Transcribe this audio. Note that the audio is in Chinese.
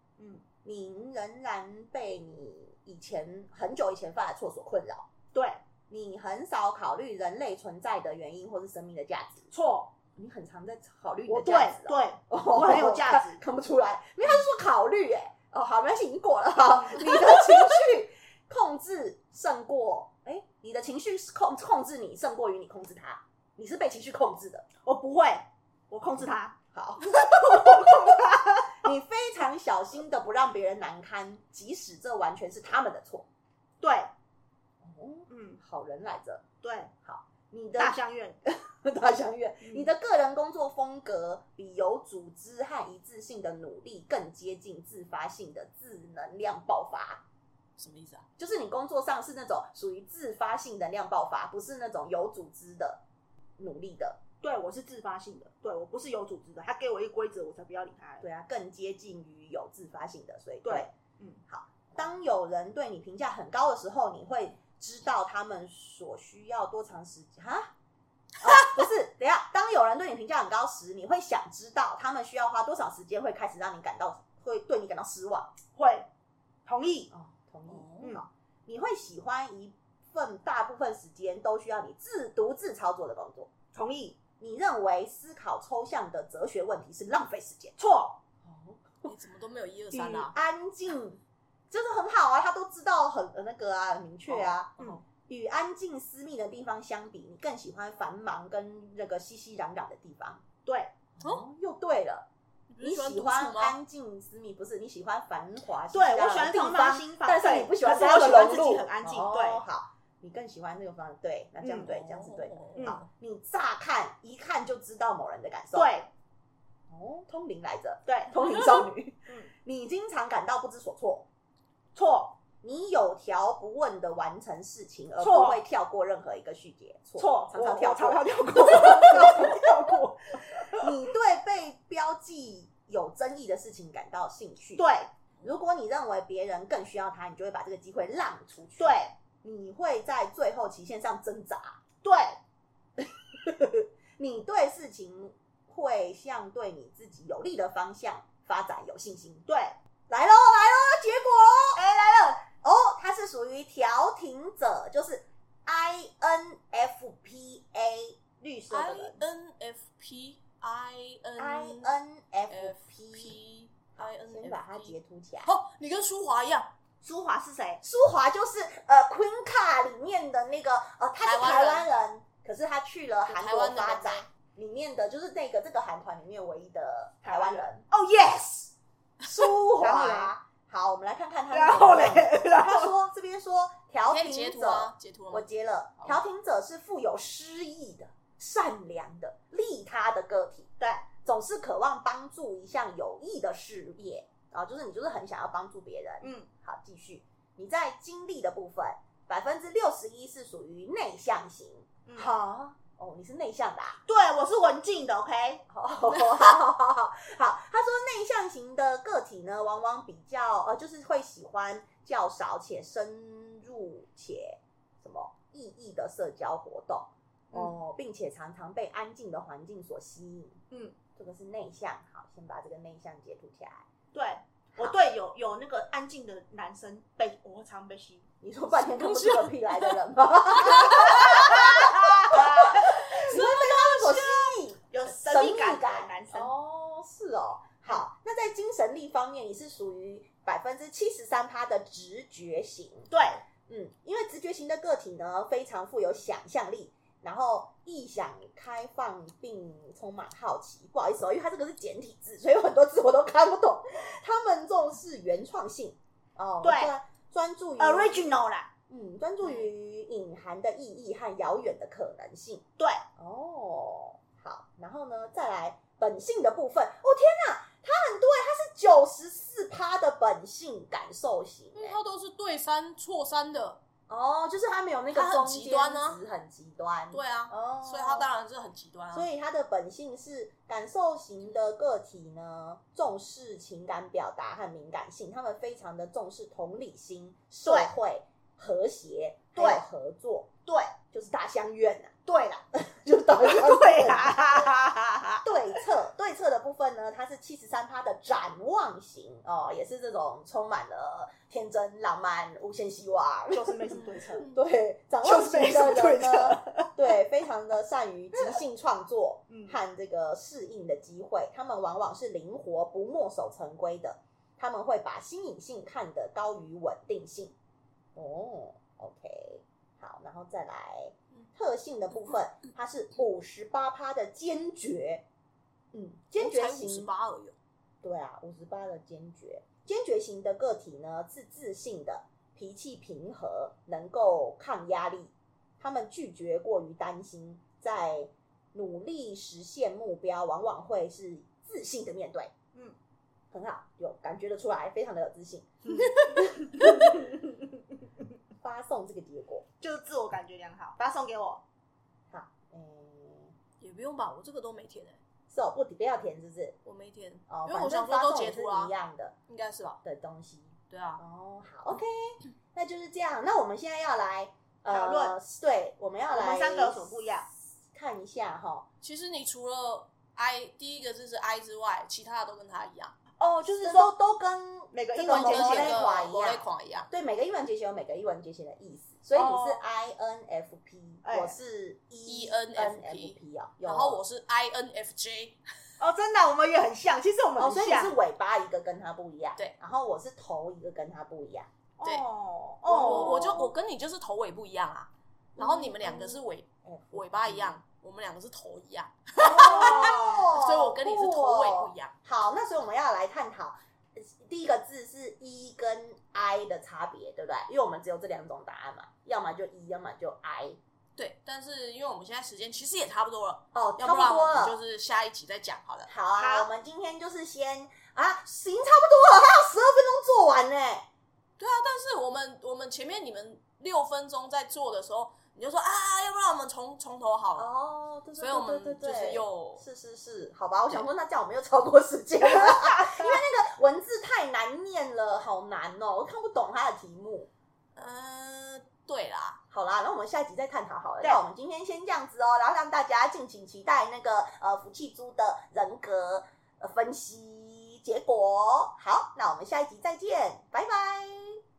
嗯，你仍然被你以前很久以前犯的错所困扰。对，你很少考虑人类存在的原因或是生命的价值。错，你很常在考虑你我的对价值、哦。对，哦，我很有价值看看不出来，因为他是说考虑、欸，哎，哦，好，没关系，已经过了 哈。你的情绪控制胜过，哎、你的情绪是控控制你胜过于你控制他，你是被情绪控制的。我不会，我控制它，好，你非常小心的不让别人难堪，即使这完全是他们的错。对，哦，嗯，好人来着，对，你的大相愿， 大相院，嗯你的个人工作风格比有组织和一致性的努力更接近自发性的自能量爆发。什么意思啊？就是你工作上是那种属于自发性能量爆发，不是那种有组织的努力的。对我是自发性的，对我不是有组织的，他给我一规则，我才不要理他。对啊，更接近于有自发性的，所以对对，嗯，好。当有人对你评价很高的时候，你会知道他们所需要多长时间哈。哦，不是，等一下，当有人对你评价很高时，你会想知道他们需要花多少时间，会开始让你感到会对你感到失望。会同意，哦，同意。嗯，你会喜欢一份大部分时间都需要你自独自操作的工作。同意，你认为思考抽象的哲学问题是浪费时间？错，哦，你怎么都没有一二与三啊？安静真的很好啊，他都知道很呃那个啊，很明确啊。哦嗯与安静私密的地方相比，你更喜欢繁忙跟那个熙熙攘攘的地方。对，哦，又对了，你不嗯你是喜独欢处吗？安静私密，不是你喜欢繁华？对熙熙攘攘的我喜欢地繁方，忙新房但是对你不喜欢可是这样的我喜欢融自己入很安静哦对好，你更喜欢那个方式，对，那这样嗯对，这样是对的。哦嗯好，你乍看一看就知道某人的感受，，对，哦，通灵来 着，对，通灵少女，嗯你经常感到不知所措，错，你有条不紊的完成事情，而错不会跳过任何一个细节。错，常常跳我常过。常跳 过，常常跳过，你对被标记有争议的事情感到兴趣。，对，如果你认为别人更需要它，你就会把这个机会让出去。对，你会在最后期限上挣扎。对，你对事情会向对你自己有利的方向发展有信心。对，来喽，来喽，结果喽，哎、来了哦，它是属于调停者，就是 INFPA 绿色的 I 人 N F P I N ，INFP， P I N 先 F 把它 P 截图起来。哦，你跟舒华一样，舒华是谁？舒华就是呃 Queen Car 里面的那个呃，他是台台湾湾人，可是他去了韩台国湾的发人展，里面的就是那个这个韩团里面唯一的台湾人哦，yes，舒然后华嘞。好，我们来看看他然后嘞是怎么样，然他后说这边说调你可以截停图者。啊，截图了我吗？接了，好调停者是富有诗意的、善良的、利他的个体，对，总是渴望帮助一项有益的事业啊，就是你就是很想要帮助别人。嗯，好，继续，你在经历的部分，百分之六十一是属于内向型。嗯好，哦，你是内向的、啊。对，我是文静的，OK， 好好好好好好，他说内向型的个体呢，往往比较呃，就是会喜欢较少且深入且什么意义的社交活动哦、并且常常被安静的环境所吸引。嗯，这个是内向。好，先把这个内向截图起来。对我对有有那个安静的男生被我常被吸引。你说半天看不出个屁来的人吗？你会被他们所吸引有 神神秘秘感的感男生，哦，是哦，方面，你是属于百分之七十三趴的直觉型。对，嗯，因为直觉型的个体呢，非常富有想象力，然后异想开放并充满好奇。不好意思哦，因为它这个是简体字，所以有很多字我都看不懂。他们重视原创性，哦，对专，专哦注于 original 啦，嗯，专注于隐含的意义和遥远的可能性。对，哦，好，然后呢，再来本性的部分。哦天哪，它很多欸，它是九十四趴的本性感受型欸因为它都是对三错三的，哦，就是它没有那个它很中极间端啊值很极端，对啊，哦，所以它当然是很极端啊。所以它的本性是感受型的个体呢，重视情感表达和敏感性，他们非常的重视同理心、社对会和谐，对还有合作，对，就是大相怨呐、啊对啦，就是哦导向 对啊啦，对策对策的部分呢，它是七十三趴的展望型哦，也是这种充满了天真、浪漫、无限希望。就是没什么对策。嗯对，展望型的就是没什么对人呢，对，非常的善于即兴创作嗯和这个适应的机会，他们往往是灵活不墨守成规的，他们会把新颖性看得高于稳定性。哦，OK，好，然后再来嗯特性的部分，它是五十八趴的坚决，嗯，坚决五十型八而已哦，对啊，五十八的坚决，坚决型的个体呢是自信的，脾气平和，能够抗压力。他们拒绝过于担心，在努力实现目标，往往会是自信的面对。嗯，很好，有感觉得出来，非常的有自信。嗯 发送这个结果， 就是自我感觉良好，把它送给我。好，嗯，也不用吧，我这个都没填哎，是哦，不不要填，是不是？我没填，哦，因为反正我想说发都送截也是图啊啦一，样的应该是吧？的东西。对啊，哦，好，OK，那就是这样。那我们现在要来呃讨论，对，我们要来我们三个有什么不一样？看一下哈，其实你除了 I 第一个字是 I 之外，其他的都跟它一样，哦，就就是都都跟每个这英文某简某写类的款一某类样。款一样，对，每个英文节写有每个英文节写的意思，所以你是哦 INFP，、哎我是 ENFP 哦。有然后我是 INFJ，哦，真的，我们也很像。其实我们哦，很所以你像是。尾巴一个跟它不一样，对，然后我是头一个跟它不一样，对哦我我我就我跟你就是头尾不一样啊，然后你们两个是尾嗯尾巴一样，我们两个是头一样，哦哦所以我跟你是头尾酷哦不一样。好，那所以我们要来探讨呃第一个字是 e 跟 i 的差别，对不对？因为我们只有这两种答案嘛，要么就 e，要么就 i。对，但是因为我们现在时间其实也差不多了，哦，要差然不多我们了。就是下一集再讲好了。好啊，好我们今天就是先啊，行，差不多了，还有十二分钟做完呢、对啊，但是我们我们前面你们六分钟在做的时候，你就说啊，要不然我们从从头好了。哦，对所以我们就是又是是是，好吧，我想说那这样我们又超过时间了， 因为那个文字太难念了，好难哦，我看不懂它的题目。嗯、对啦，好啦，那我们下一集再探讨好了。对那我们今天先这样子哦，然后让大家敬请期待那个呃福气猪的人格、呃、分析结果。哦好，那我们下一集再见，拜拜。